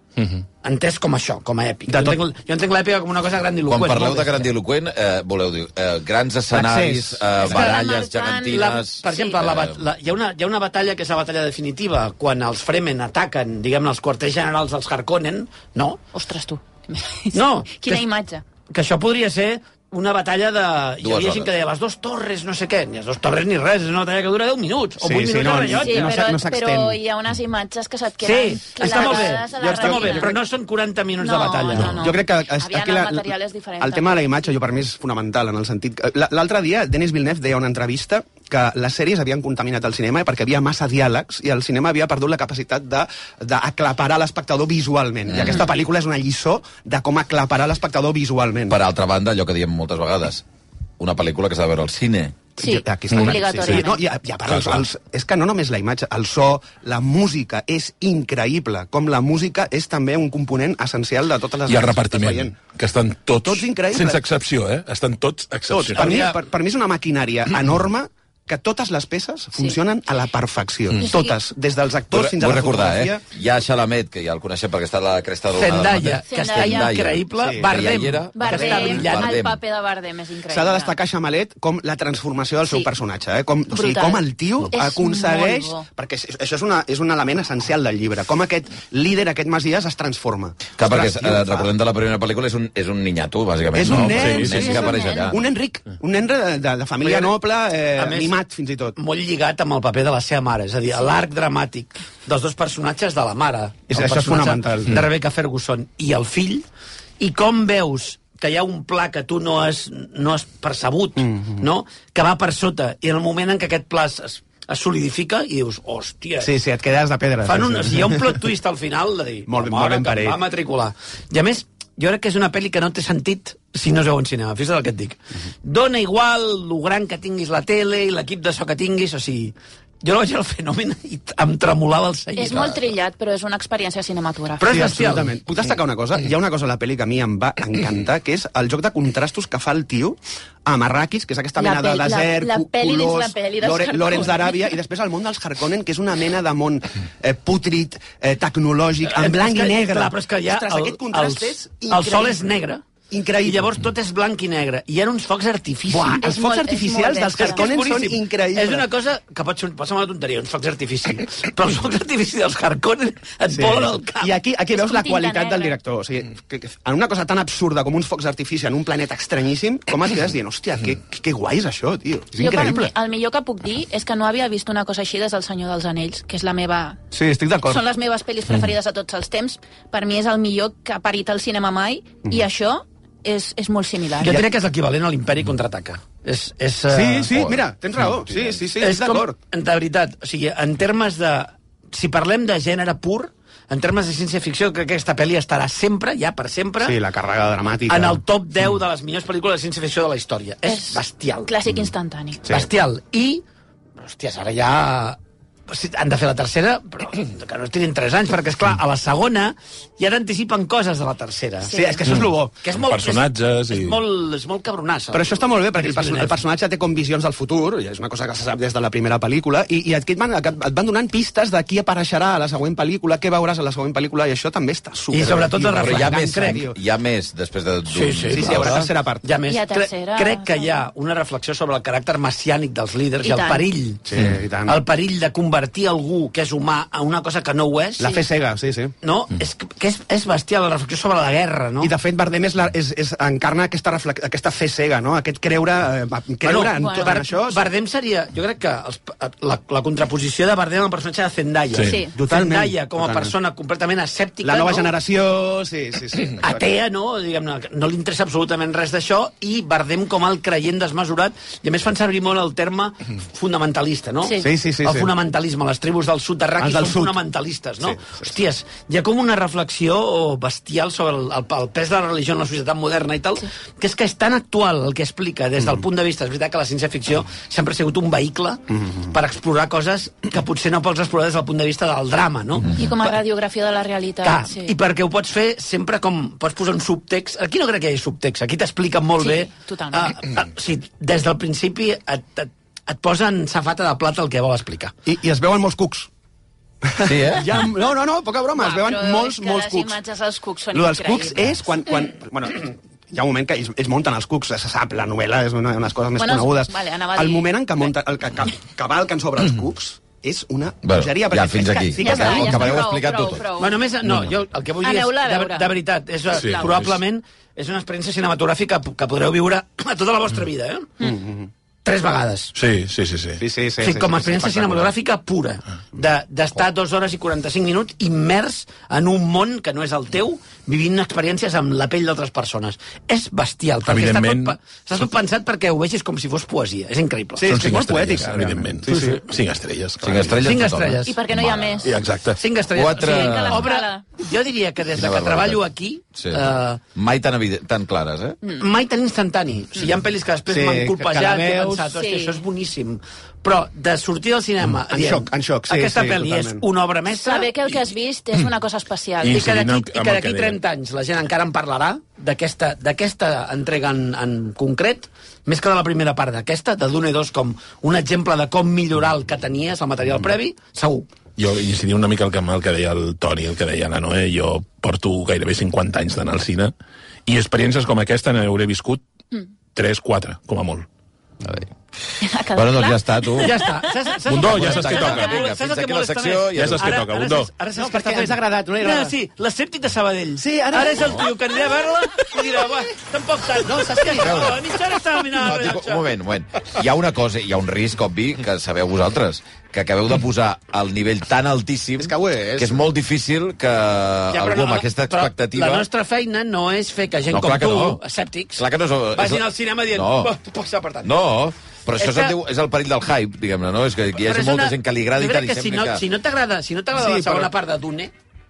Mhm. Entès com això, com a èpic. De Jo tot. entenc, jo entenc l'èpica com una cosa grandiloquent. Quan parleu molt de bé. grandiloquent, eh, voleu dir eh, grans escenaris, L'accés. eh, És que la baralles marcant- La, gegantines... per exemple, Sí. eh, la, bat- la, hi, ha una, hi ha una batalla que és la batalla definitiva, quan els Fremen ataquen, diguem-ne, els quarters generals dels Harkonnen, no? Ostres, tu. No, Quina que- imatge. que això podria ser una batalla de... Hi Dues havia gent hores. que deia les dues torres, no sé què, ni les dues torres ni res, és una batalla que dura 10 minuts, o Sí, 8 sí, minuts no, de Sí, rellotge. no s'ha- però, no s'extén. però hi ha unes imatges que se't Sí, queden està molt bé, clavades a la ja està molt bé, retina. però no són 40 minuts de No, batalla. no, no. Jo crec que es- Aviam, el material és diferent, el tema de la imatge jo per mi és fonamental en el sentit... que- la- L'altre dia Denis Villeneuve deia a una entrevista que les sèries havien contaminat el cinema perquè hi havia massa diàlegs i el cinema havia perdut la capacitat de- d'aclaparar l'espectador visualment. I aquesta pel·lícula és una lliçó de com aclaparar l'espectador visualment. Per altra banda, allò que diem moltes vegades, una pel·lícula que s'ha de veure al cine. Sí, Jo- aquí està. obligatòriament. Sí, no, i, a- i a part, Clar, els, clar. els, és que no només la imatge, el so, la música és increïble, com la música és també un component essencial de totes les... I el pel·lis que estàs repartiment, veient. que estan tots, Tots increïbles. sense excepció, eh? Estan tots Tots. Per, excepcionals. mi, Hauria- per, per mi és una maquinària Mm. enorme que totes les peces funcionen a la perfecció. sigui- Totes, des dels actors fins a Mm. Vull la recordar, eh? fotografia. Hi ha Xalamet, que ja el coneixem perquè està a la cresta d'una... Zendaya, que està Zendaya. increïble, Sí. Bardem, Que ja hi era. que està Bardem, brillant. el Bardem. paper de Bardem és increïble. S'ha de destacar Xamalet com la transformació del seu Sí. personatge, eh? com, o sigui, Brutal. com el tio És aconsegueix... molt bo. Perquè és- això és, una, és un element essencial del llibre, com aquest líder, aquest Masies, es transforma. Que perquè, Ostres, tio, eh, fa- recordem de la primera pel·lícula, és un, és un ninyato, bàsicament. És un no? nen, sí, sí, nen sí, que és un apareix nen. allà. Un Enric, un nen de, de, de família Oigan, noble, eh, a més- mimat fins i tot. molt lligat amb el paper de la seva mare, és a dir, l'arc dramàtic dels dos personatges de la mare. És- el això és personatge fonamental. De Rebecca Ferguson i el fill, i com veus que hi ha un pla que tu no has, no has percebut, Mhm. no? que va per sota, i en el moment en què aquest pla es, es solidifica i dius, hòstia, Sí, sí, et quedes de pedra. Fan un, o sí, sí. sigui, hi ha un plot twist al final de dir... Molt ben- "Mare, molt ben que em parit." Va matricular. I a més, jo crec que és una pel·li que no té sentit si no es veu en cinema, fixa't el que et dic. Mhm. Dona igual lo gran que tinguis la tele i l'equip de so que tinguis, o sigui... Jo la vaig veure al fenomen i t- em tremolava el seient. És molt trillat, però és una experiència cinematogràfica. Però és sí, bestial. absolutament. Puc destacar una cosa? Hi ha una cosa a la pel·li que a mi em va encantar, que és el joc de contrastos que fa el tio a Marrakis, que és aquesta La mena de pel- la- desert, la cu- pel·li dins la colors, pel·li dels Lore- Harkonnen. Lorenz d'Aràbia, i després el món dels Harkonnen, que és una mena de món eh, pútrid, eh, tecnològic, Eh, en blanc és que- i negre. Clar, però és que ja Ostres, el, aquest contrast el, és el increïble. sol és negre. Increïble. I llavors tot és blanc i negre. I hi ha uns focs artificis. Buah, És molt- els focs és molt artificials bé. dels És que és Harkonnen són boníssim. increïbles. És una cosa que pot, ser- pot semblar una tonteria, uns focs d'artifici. però els focs d'artifici dels Harkonnen et Sí. volen al cap. I aquí, aquí És veus com la tinta qualitat negra. del director. O sigui, que, que, en una cosa tan absurda com uns focs d'artifici en un planeta estranyíssim, com et quedes dient, hòstia, que, que, que guai és això, tio. És Jo, per mi, increïble. el millor que puc dir és que no havia vist una cosa així des del Senyor dels Anells, que és la meva... Sí, estic d'acord. Són les meves pel·lis Mm. preferides de tots els temps. Per mi és el millor que ha parit el cinema mai, i això és, és molt similar. Mm. Jo crec que és l'equivalent a l'imperi contraataca. És, és, eh, Sí, sí, mira, tens raó. Sí, sí, sí, estic com, d'acord. de veritat, o sigui, en termes de... Si parlem de gènere pur, en termes de ciència-ficció, crec que aquesta pel·li estarà sempre, ja per sempre, Sí, Mm. la càrrega dramàtica. en el top 10 de les millors pel·lícules de ciència-ficció de la història. És, bestial. Clàssic instantani. Sí. Sí. Bestial. I, hòsties, ara ja sí, han de fer la tercera, però que no tirin 3 anys, perquè, és clar a la segona ja t'anticipen coses de la tercera. Sí, és que això és lo bo. Que és molt, Personatges és, és, i- molt, és molt cabronassa. Però això està molt bé, perquè el, perso Villeneuve. el personatge té com visions del futur, i és una cosa que se sap des de la primera pel·lícula, i, i et, van, et van donant pistes de qui apareixerà a la següent pel·lícula, què veuràs a la següent pel·lícula, i això també està super... sobretot el Però hi ha Reflectant, més, crec. hi ha més després de... Sí, sí, Sí, sí, hi haurà tercera part. Ja més, Hi ha cre tercera, crec que sí. hi ha una reflexió sobre el caràcter messiànic dels líders I i, el tant. perill. Mm. Sí, i tant. El perill de convertir algú que és humà a una cosa que no ho és. La fe cega, sí, sí. No, és, que- que és, és bestial la reflexió sobre la guerra, no? I, de fet, Bardem és la, és, és, encarna aquesta, reflex, aquesta fe cega, no? Aquest creure, eh, va- creure bueno, en bueno. tot Bar- bueno. això. Bardem seria... Jo crec que els, la, la contraposició de Bardem al personatge de Zendaya. Sí. Sí. Totalment, Zendaya com a totalment. persona completament escèptica. La nova no? generació... Sí, sí, sí. atea, no? Diguem-ne, que no li interessa absolutament res d'això, i Bardem com el creient desmesurat, i a més fan servir molt el terme fundamentalista, no? Sí. Sí, sí, sí, El sí. nacionalisme, les tribus del sud de Raqui Els del són sud. fonamentalistes, no? Sí, Sí, Hòsties, hi ha com una reflexió bestial sobre el, el, el pes de la religió en la societat moderna i tal, que és que és tan actual el que explica des del punt de vista... És veritat que la ciència-ficció sempre ha sigut un vehicle per explorar coses que potser no pots explorar des del punt de vista del drama, no? I com a Per- radiografia de la realitat. Clar, sí. i perquè ho pots fer sempre com... Pots posar un subtext... Aquí no crec que hi hagi subtext, aquí t'explica molt Sí, bé... totalment. Uh, uh, sí, des del principi et, et, et posa en safata de plata el que vol explicar. I, I es veuen molts cucs. Sí, eh? Ja, no, no, no, poca broma, Home, es veuen però molts, és que molts les cucs. imatges dels cucs són Lo dels increïbles. cucs és quan... quan bueno, hi ha un moment que ells, ells munten els cucs, se sap, la novel·la és una de les coses més Bueno, conegudes. vale, anava a el dir- moment en què, munta, el, que, que, que valquen sobre els cucs és una Bueno, bogeria. ja perquè fins és que aquí. Ja fiques està, el- ja acabareu està, explicat prou, tot. prou, Bueno, prou. només, no, jo el que vull dir és, Aneu-la a de, veure. de veritat, és Sí, sí, clar. probablement és una experiència cinematogràfica que podreu viure a tota la vostra vida, eh? Mm. Tres vegades. Sí, sí, sí. sí. Sí, Sí, sí, sí, sí, sí, com a sí, sí, experiència espectacular. Ah. cinematogràfica pura, de- d'estar de, dues hores i 45 minuts immers en un món que no és el teu, vivint experiències amb la pell d'altres persones. És bestial, perquè està tot, Evidentment. pa- està tot pensat perquè ho vegis com si fos poesia. És increïble. Sí, Són és que és cinc molt poètic. estrelles, realment. evidentment. Sí, sí. Cinc estrelles. clar. Cinc estrelles. Cinc tothom, eh? estrelles. I per què no hi ha més? Sí, Exacte. Cinc estrelles. Quatre- O sigui, Cinc a obra, l'escala. jo diria que des Quina de barbaritat. que treballo aquí... Sí. eh, Mai tan, evident, tan clares, eh? Mm. mai tan instantani. O sigui, hi ha pel·lis que després Mm. Sí, sí, m'han que la colpejat i he veus- pensat, hòstia, Sí. això és boníssim. Però de sortir del cinema... Mm. En dient, xoc, en xoc, sí, Aquesta sí, pel·li és totalment. una obra mestra Saber que el que has vist és una cosa especial. I- i que Incidint amb- d'aquí i amb que el d'aquí que 30 anys la gent encara en parlarà d'aquesta d'aquesta entrega en, en concret, més que de la primera part d'aquesta, de Dune 2 com un exemple de com millorar el que tenies, el Mm. material previ, segur. Jo incidia una mica el que, el que deia el Toni, el que deia la Noé. Jo porto gairebé 50 anys d'anar al cine i experiències com aquesta n'hauré viscut 3, 4, com a molt. Ha quedat Bueno, doncs clar? ja està, tu. Ja està. Saps, saps el Bundó, que ja molesta? saps què toca. el que Vinga, saps el fins que aquí la molesta secció, més? ja saps què Ara- toca, ara Bundó. saps- Ara saps No, perquè què ens ha agradat, no li No, agrada. sí, l'escèptic de Sabadell. Sí, ara- Ara és el tio que anirà a veure-la i dirà, va, tampoc tant. No, saps què? No, a mitja hora estava mirant No, el dic, un rellotge. moment, un moment. Hi ha una cosa, hi ha un risc, obvi, que sabeu vosaltres, que acabeu de posar el nivell tan altíssim És que ho és. que és molt difícil que ja, però algú amb no, aquesta però expectativa... La nostra feina no és fer que gent No, com clar que tu, no. escèptics, Clar que no és... és vagin la- al cinema dient... No, "Pots- Pots ser apartat. no però això és, És que- diu, és el perill del hype, diguem-ne, no? És que hi ha Però és molta una- gent que li agrada jo i tal, crec i que si sembla no, que... Si no t'agrada si no t'agrada Sí, la segona però- part de Dune,